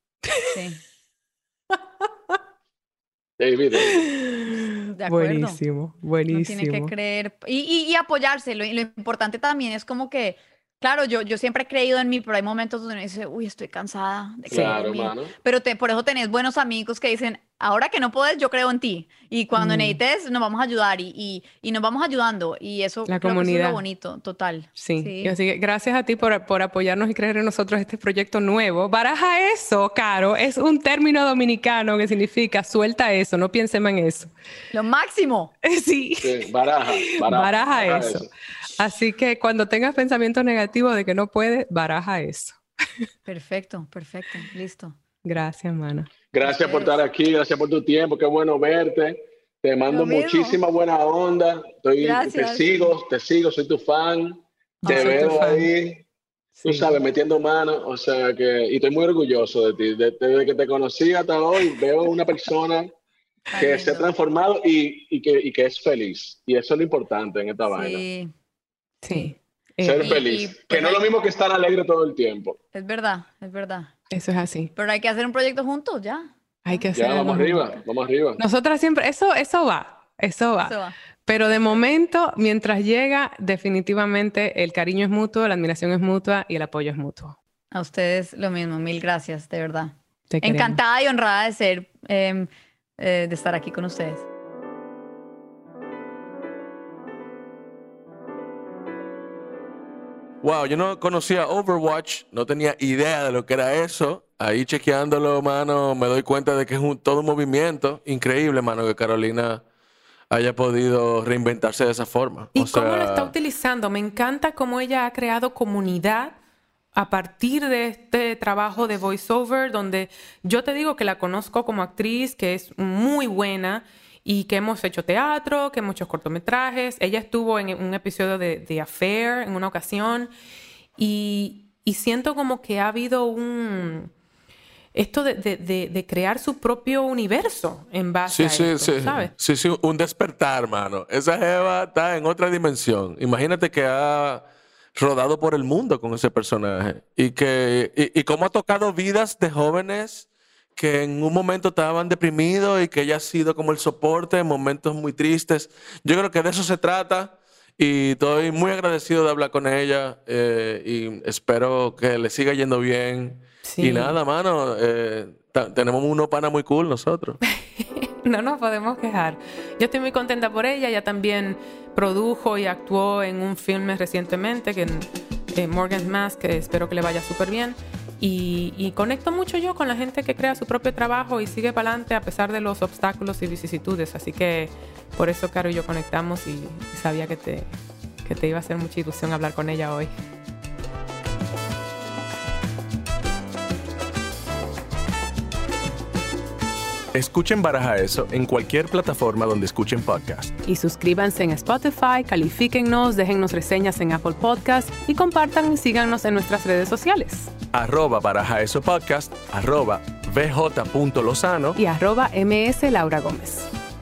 Sí. David, De acuerdo. Buenísimo, Uno buenísimo. tiene que creer y, y, y apoyarse. Lo importante también es como que, claro, yo, yo siempre he creído en mí, pero hay momentos donde uno dice, uy, estoy cansada de creer claro, en mí. mano. Pero te, por eso tenés buenos amigos que dicen, ahora que no puedes, yo creo en ti. Y cuando Mm. necesites, nos vamos a ayudar y, y, y nos vamos ayudando. Y eso, La creo que eso es comunidad. lo bonito, total. Sí. Sí. y así que gracias a ti por, por apoyarnos y creer en nosotros este proyecto nuevo. Baraja eso, Caro, es un término dominicano que significa suelta eso, no piensen más en eso. Lo máximo. Sí. Sí, baraja, baraja. Baraja eso. Así que cuando tengas pensamientos negativos de que no puedes, baraja eso. Perfecto, perfecto. Listo. Gracias, mana. Gracias por estar aquí, gracias por tu tiempo, qué bueno verte. Te mando muchísima buena onda. Estoy, te sigo, te sigo, soy tu fan. Te tu veo fan. ahí, tú Sí. sabes, metiendo manos. O sea que, y estoy muy orgulloso de ti. De- Desde que te conocí hasta hoy, veo una persona que se ha transformado y, y que, y que es feliz. Y eso es lo importante en esta vaina. Sí. Ser Eh, Y- feliz. y, que pues, no es lo mismo que estar alegre todo el tiempo. es verdad, es verdad. eso es así. Pero hay que hacer un proyecto juntos, ya. Hay que Ya, hacerlo. vamos arriba, vamos arriba. Nosotras siempre, eso, eso va, eso va. Eso va. Pero de momento, mientras llega, definitivamente el cariño es mutuo, la admiración es mutua y el apoyo es mutuo. A ustedes lo mismo. Mil gracias, de verdad. Te queremos. Encantada y honrada de ser, em, eh, de estar aquí con ustedes. Wow, yo no conocía Overwatch, no tenía idea de lo que era eso. Ahí chequeándolo, mano, me doy cuenta de que es un, todo un movimiento increíble, mano, que Carolina haya podido reinventarse de esa forma. ¿Y O cómo lo sea, está utilizando? Me encanta cómo ella ha creado comunidad a partir de este trabajo de voiceover, donde yo te digo que la conozco como actriz, que es muy buena y que hemos hecho teatro, que hemos hecho cortometrajes. Ella estuvo en un episodio de, de Affair en una ocasión y, y siento como que ha habido un... Esto de, de- de- de crear su propio universo en base Sí, a sí, esto, sí. ¿sabes? Sí, sí, un despertar, mano. Esa Jeva está en otra dimensión. Imagínate que ha rodado por el mundo con ese personaje y que y, y cómo ha tocado vidas de jóvenes que en un momento estaban deprimidos y que ella ha sido como el soporte en momentos muy tristes. Yo creo que de eso se trata y estoy muy agradecido de hablar con ella eh, y espero que le siga yendo bien. Sí. Y nada, mano, eh, tenemos unos panas muy cool nosotros. No nos podemos quejar. Yo estoy muy contenta por ella. Ella también produjo y actuó en un filme recientemente, que eh, Morgan's Mask, que espero que le vaya súper bien. Y, y conecto mucho yo con la gente que crea su propio trabajo y sigue para adelante a pesar de los obstáculos y vicisitudes. Así que por eso, Caro y yo conectamos y, y sabía que te, que te iba a hacer mucha ilusión hablar con ella hoy. Escuchen Baraja Eso en cualquier plataforma donde escuchen podcast. Y suscríbanse en Spotify, califíquennos, déjennos reseñas en Apple Podcast y compartan y síganos en nuestras redes sociales. Arroba Baraja Eso Podcast, arroba bj.lozano. y arroba ms Laura Gómez.